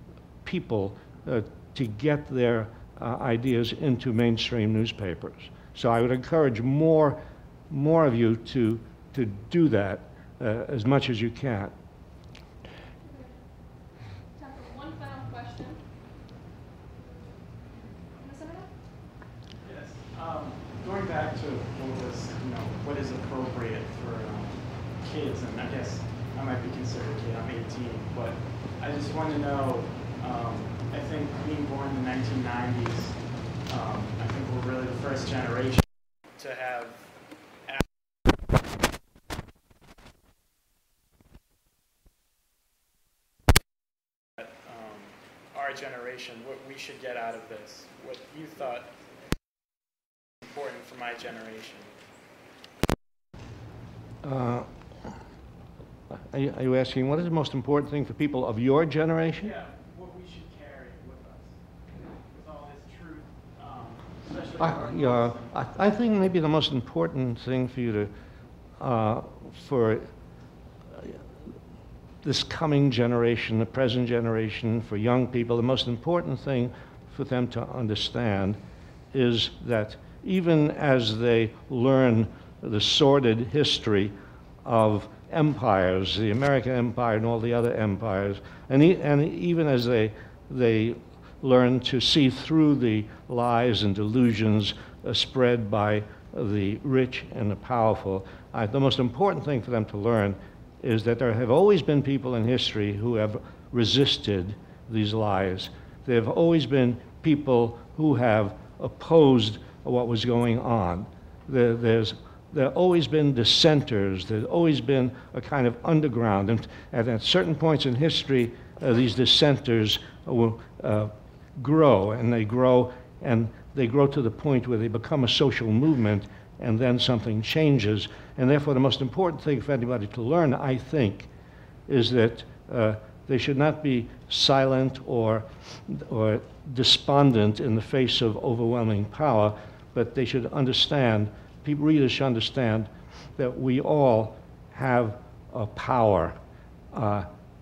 people uh, to get their uh, ideas into mainstream newspapers. So I would encourage more, more of you to, to do that uh, as much as you can. Time for one final question. Ms. Senator? Yes. Um, Going is appropriate for um, kids, and I guess I might be considered a kid, I'm 18, but I just want to know, um, I think being born in the 1990s, um, I think we're really the first generation to have um, our generation, what we should get out of this, what you thought important for my generation. Uh, Are you are you asking, what is the most important thing for people of your generation? Yeah, what we should carry with us, with all this truth, um, especially. I, for our yeah, I, I think maybe the most important thing for you to, uh, for uh, this coming generation, the present generation, for young people, the most important thing for them to understand is that even as they learn the sordid history of empires, the American empire and all the other empires, and, e- and even as they, they learn to see through the lies and delusions uh, spread by the rich and the powerful, I, the most important thing for them to learn is that there have always been people in history who have resisted these lies. There have always been people who have opposed what was going on. There, there's there have always been dissenters. There's always been a kind of underground. And, at certain points in history, uh, these dissenters will uh, grow, and they grow, and they grow to the point where they become a social movement, and then something changes. And therefore, the most important thing for anybody to learn, I think, is that uh, they should not be silent or, or despondent in the face of overwhelming power, but they should understand, people, readers should understand that we all have a power. Uh,